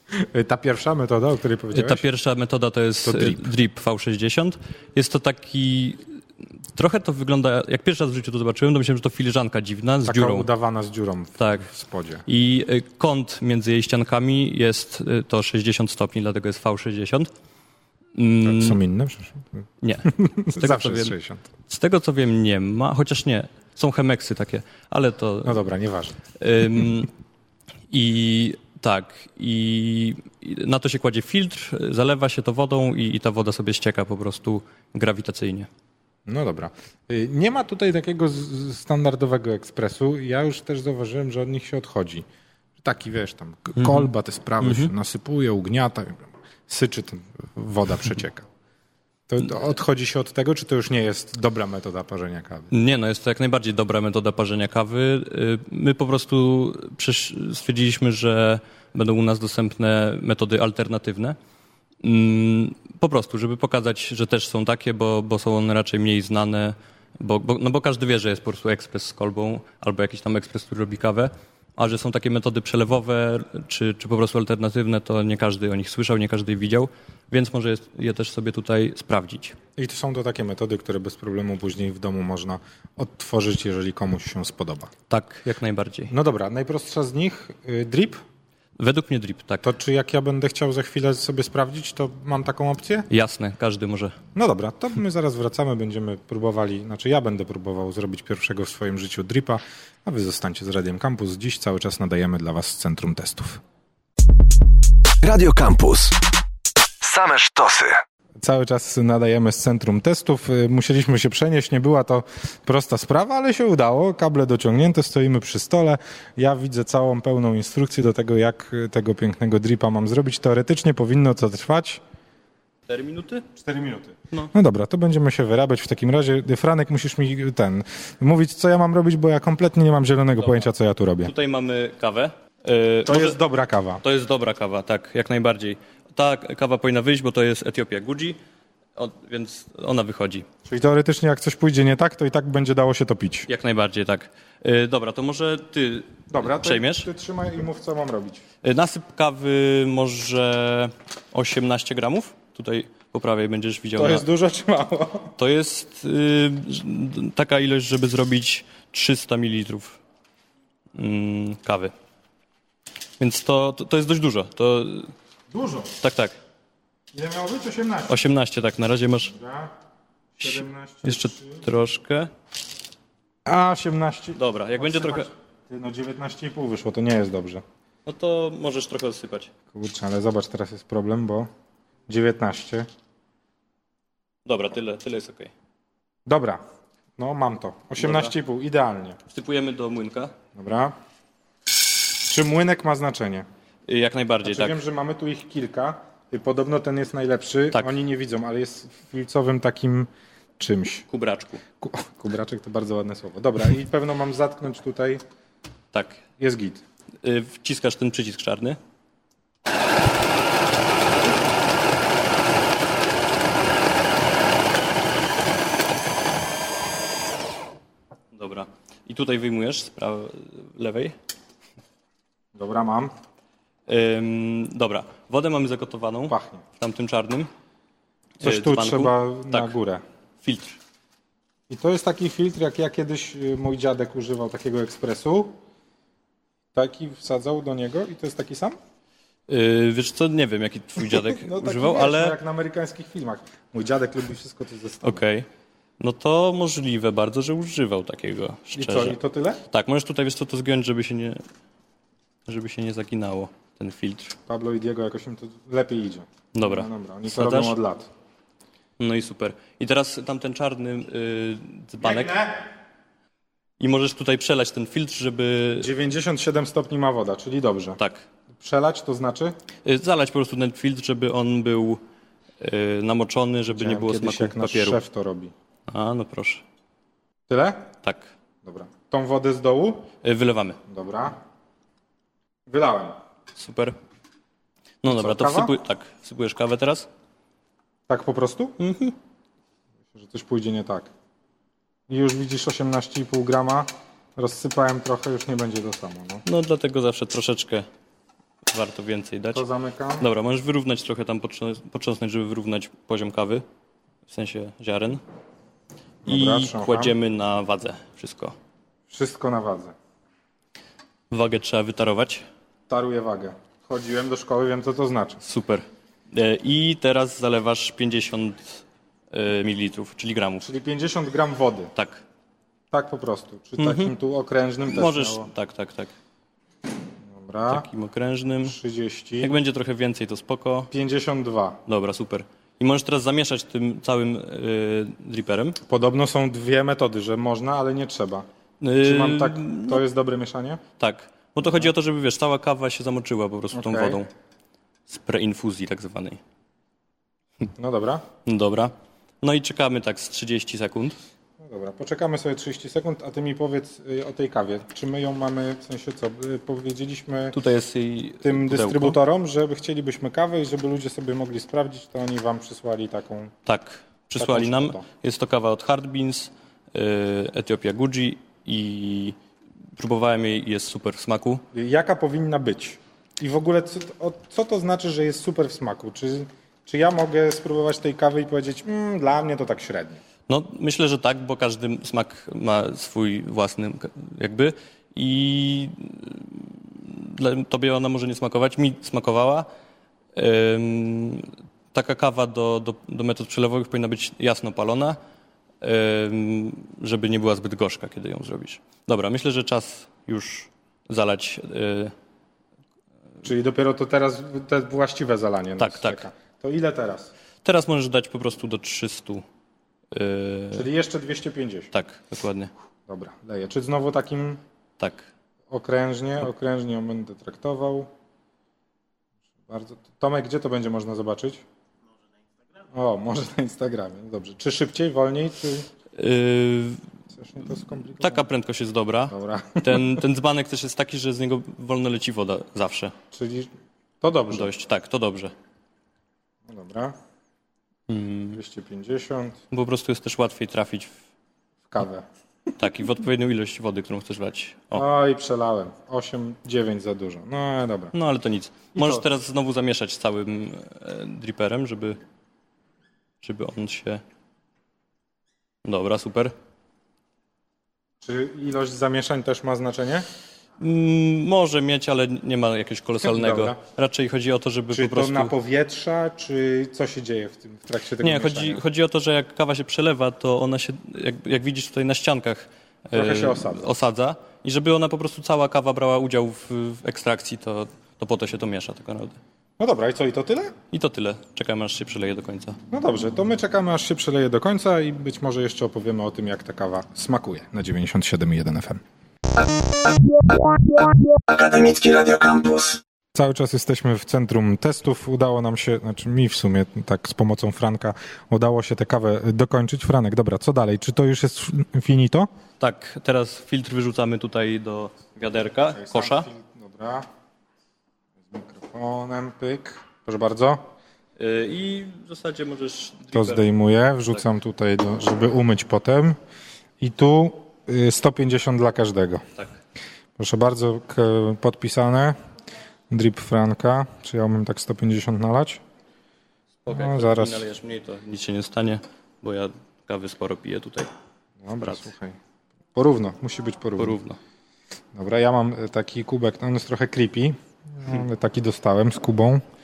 Y, Ta pierwsza metoda, o której powiedziałeś, Ta pierwsza metoda to jest To drip. drip. drip V60. Jest to taki... Trochę to wygląda... Jak pierwszy raz w życiu to zobaczyłem, to myślałem, że to filiżanka dziwna z taka dziurą. udawana z dziurą w, Tak. w spodzie. I y, kąt między jej ściankami jest y, to 60 stopni, dlatego jest V60. Mm, Są inne? Przepraszam. nie. Z tego, Zawsze co jest wiem, 60. Z tego co wiem, nie ma, chociaż nie. Są Chemeksy takie, ale to. No dobra, nieważne. Ym, I tak, i i na to się kładzie filtr, zalewa się to wodą i, i ta woda sobie ścieka po prostu grawitacyjnie. No dobra. Y, Nie ma tutaj takiego z- z- standardowego ekspresu. Ja już też zauważyłem, że od nich się odchodzi. Taki, wiesz, tam k- kolba, te sprawy się nasypuje, ugniata, syczy, ten, woda przecieka. To, to odchodzi się od tego, czy to już nie jest dobra metoda parzenia kawy? Nie, no jest to jak najbardziej dobra metoda parzenia kawy. Y, My po prostu przysz- stwierdziliśmy, że będą u nas dostępne metody alternatywne. Mm, Po prostu, żeby pokazać, że też są takie, bo, bo są one raczej mniej znane, bo, bo, no bo każdy wie, że jest po prostu ekspres z kolbą albo jakiś tam ekspres, który robi kawę, a że są takie metody przelewowe czy, czy po prostu alternatywne, to nie każdy o nich słyszał, nie każdy widział, więc może jest, je też sobie tutaj sprawdzić. I to są to takie metody, które bez problemu później w domu można odtworzyć, jeżeli komuś się spodoba. Tak, jak najbardziej. No dobra, najprostsza z nich, y, drip. Według mnie drip, tak. To czy jak ja będę chciał za chwilę sobie sprawdzić, to mam taką opcję? Jasne, każdy może. No dobra, to my zaraz wracamy, będziemy próbowali, znaczy ja będę próbował zrobić pierwszego w swoim życiu dripa, a wy zostańcie z Radiem Campus. Dziś cały czas nadajemy dla was z Centrum Testów. Radio Campus. Same sztosy. Cały czas nadajemy z centrum testów. Y, Musieliśmy się przenieść. Nie była to prosta sprawa, ale się udało. Kable dociągnięte, stoimy przy stole. Ja widzę całą pełną instrukcję do tego, jak y, tego pięknego dripa mam zrobić. Teoretycznie powinno to trwać 4 minuty? 4 minuty. No. No. dobra, to będziemy się wyrabiać w takim razie. Franek, musisz mi ten mówić, co ja mam robić, bo ja kompletnie nie mam zielonego pojęcia, co ja tu robię. Tutaj mamy kawę. Yy, To może- jest dobra kawa. To jest dobra kawa, tak, jak najbardziej. Ta kawa powinna wyjść, bo to jest Etiopia Guji, o, więc ona wychodzi. Czyli teoretycznie, jak coś pójdzie nie tak, to i tak będzie dało się to pić. Jak najbardziej, tak. Yy, dobra, to może ty Dobra, to przejmiesz. Ty trzymaj i mów, co mam robić. Yy, Nasyp kawy może 18 gramów. Tutaj po prawej będziesz widział. To na- jest dużo czy mało? to jest yy, taka ilość, żeby zrobić 300 ml mm, kawy. Więc to, to, to jest dość dużo. To, Dużo. tak, tak. Ile miało być? 18. 18, tak, na razie masz 17. jeszcze troszkę. A, 18. Dobra, jak będzie trochę. Ty, no 19,5 wyszło, to nie jest dobrze. No to możesz trochę odsypać. Kurczę, ale zobacz, teraz jest problem, bo 19. Dobra, tyle, tyle jest ok. Dobra, no mam to. 18,5, idealnie. Wsypujemy do młynka. Dobra. Czy młynek ma znaczenie? Y, Jak najbardziej, Czy Znaczy, wiem, tak. że mamy tu ich kilka. Y, Podobno ten jest najlepszy. Tak. Oni nie widzą, ale jest w filcowym takim czymś. Kubraczku. Ku- Kubraczek to bardzo ładne słowo. Dobra, i pewno mam zatknąć tutaj. Tak. Jest git. Y, Wciskasz ten przycisk czarny. Dobra. I tutaj wyjmujesz z prawej, lewej. Dobra, mam. Ym, dobra. Wodę mamy zagotowaną Pachnie. w tamtym czarnym. Coś y, tu dzbanku. trzeba na Tak, górę. filtr. I to jest taki filtr, jak ja kiedyś y, mój dziadek używał takiego ekspresu. Taki wsadzał do niego i to jest taki sam? Yy, wiesz co, nie wiem jaki twój dziadek No taki Tak, używał, wiesz, ale no Jak na amerykańskich filmach. Mój dziadek lubi wszystko, co zestawu. okej. No to możliwe bardzo, że używał takiego, I co, szczerze. i to tyle? Tak, możesz tutaj wiesz co to zgiąć, żeby się nie żeby się nie zaginało ten filtr. Pablo i Diego jakoś im to lepiej idzie. Dobra. No, dobra. Oni to Wsadzasz? robią od lat. No i super. I teraz tamten czarny yy, dzbanek i możesz tutaj przelać ten filtr, żeby 97 stopni ma woda, czyli dobrze. tak, Przelać to znaczy? yy, zalać po prostu ten filtr, żeby on był yy, namoczony, żeby nie Miałem było Tak, kiedyś, jak smaku nasz papieru. szef to robi. A, no proszę. Tyle? Tak. Dobra. Tą wodę z dołu? Yy, wylewamy. Dobra. Wylałem. Super. No dobra, to kawa? wsypuj, tak, wsypujesz kawę teraz. Tak po prostu? Mhm. Myślę, że coś pójdzie nie tak. I już widzisz 18,5 grama. Rozsypałem trochę, już nie będzie to samo. No. No dlatego zawsze troszeczkę warto więcej dać. To zamykam. Dobra, możesz wyrównać trochę tam, potrząs- potrząsnąć, żeby wyrównać poziom kawy, w sensie ziaren. I Dobra, trzącham. kładziemy na wadze wszystko. Wszystko na wadze. Wagę trzeba wytarować. Taruję wagę. Chodziłem do szkoły, wiem co to znaczy. Super. E, I teraz zalewasz 50 e, ml, czyli gramów. Czyli 50 gram wody. Tak. Tak po prostu. Czy takim tu okrężnym też Mhm. Możesz, miało? tak, tak, tak. Dobra. Takim okrężnym. 30. Jak będzie trochę więcej, to spoko. 52. Dobra, super. I możesz teraz zamieszać tym całym y, dripperem. Podobno są dwie metody, że można, ale nie trzeba. Czy Y, mam tak, to jest dobre mieszanie? Tak. Bo to chodzi o to, żeby wiesz, cała kawa się zamoczyła po prostu tą No. Okej. wodą. Z preinfuzji tak zwanej. No dobra. No Dobra. No i czekamy tak z 30 sekund. No dobra, poczekamy sobie 30 sekund, a ty mi powiedz y, o tej kawie. Czy my ją mamy, w sensie co, y, powiedzieliśmy Tutaj jest jej tym pudełko. dystrybutorom, żeby chcielibyśmy kawę i żeby ludzie sobie mogli sprawdzić, to oni wam przysłali taką. Tak. Przysłali nam. szkoda. Jest to kawa od Hard Beans, y, Etiopia Guji i próbowałem jej i jest super w smaku. Jaka powinna być? I w ogóle co, to- o, co to znaczy, że jest super w smaku? Czy, czy ja mogę spróbować tej kawy i powiedzieć, mm, dla mnie to tak średnio? No, myślę, że tak, bo każdy smak ma swój własny, k- jakby. I mm, dla, tobie ona może nie smakować, mi smakowała. Ym, taka kawa do, do, do metod przelewowych powinna być jasno palona, ym, żeby nie była zbyt gorzka, kiedy ją zrobisz. Dobra, myślę, że czas już zalać. y, Czyli dopiero to teraz te właściwe zalanie. nas Tak, tak. czeka. To ile teraz? Teraz możesz dać po prostu do 300. Yy, Czyli jeszcze 250. tak, dokładnie. Dobra, leję. Czy znowu takim Tak. okrężnie, okrężnie ją będę traktował. Bardzo. Tomek, gdzie to będzie można zobaczyć? O, może na Instagramie. No Dobrze. Czy szybciej, wolniej, czy Yy, strasznie to skomplikowane? taka prędkość jest dobra. Dobra. Ten, ten dzbanek też jest taki, że z niego wolno leci woda zawsze. Czyli to dobrze. Dojść, tak, to dobrze. No Dobra. Mm. 250 Po prostu jest też łatwiej trafić w, w kawę. tak, i w odpowiednią ilość wody, którą chcesz lać. O. O, No i przelałem. 8, 9 za dużo. No dobra. No ale to nic. Możesz to- teraz znowu zamieszać całym e, dripperem, żeby, żeby on się... Dobra, super. Czy ilość zamieszań też ma znaczenie? Mm, może mieć, ale nie ma jakiegoś kolosalnego. Dobra. Raczej chodzi o to, żeby Czy po prostu... to na powietrza, czy co się dzieje w, tym, w trakcie tego Nie, chodzi, mieszania? chodzi o to, że jak kawa się przelewa, to ona się, jak, jak widzisz tutaj na ściankach, e, Trochę się osadza. osadza. I żeby ona po prostu cała kawa brała udział w, w ekstrakcji, to, to po to się to miesza tak naprawdę. No dobra, i co, i to tyle? I to tyle. Czekamy, aż się przeleje do końca. No dobrze, to my czekamy, aż się przeleje do końca i być może jeszcze opowiemy o tym, jak ta kawa smakuje na 97,1 FM. Akademicki Radio Campus. Cały czas jesteśmy w centrum testów. Udało nam się, znaczy mi w sumie, tak z pomocą Franka, udało się tę kawę dokończyć. Franek, dobra, co dalej? Czy to już jest finito? Tak, teraz filtr wyrzucamy tutaj do wiaderka, kosza. Dobra. Z mikrofonem, pyk. Proszę bardzo. Y, I w zasadzie możesz... To dripper- zdejmuję, wrzucam Tak. tutaj, do, żeby umyć potem. I tu y, 150 dla każdego. Tak. Proszę bardzo, k- podpisane. Drip Franka. Czy ja mam tak 150 nalać? Okay, No, no, zaraz. zaraz. nalejesz mniej, to nic się nie stanie, bo ja kawy sporo piję tutaj. Dobra, Pracy. słuchaj. Porówno, musi być porówno. Porówno. Dobra, ja mam e, taki kubek, no on jest trochę creepy, No, ale taki dostałem z Kubą.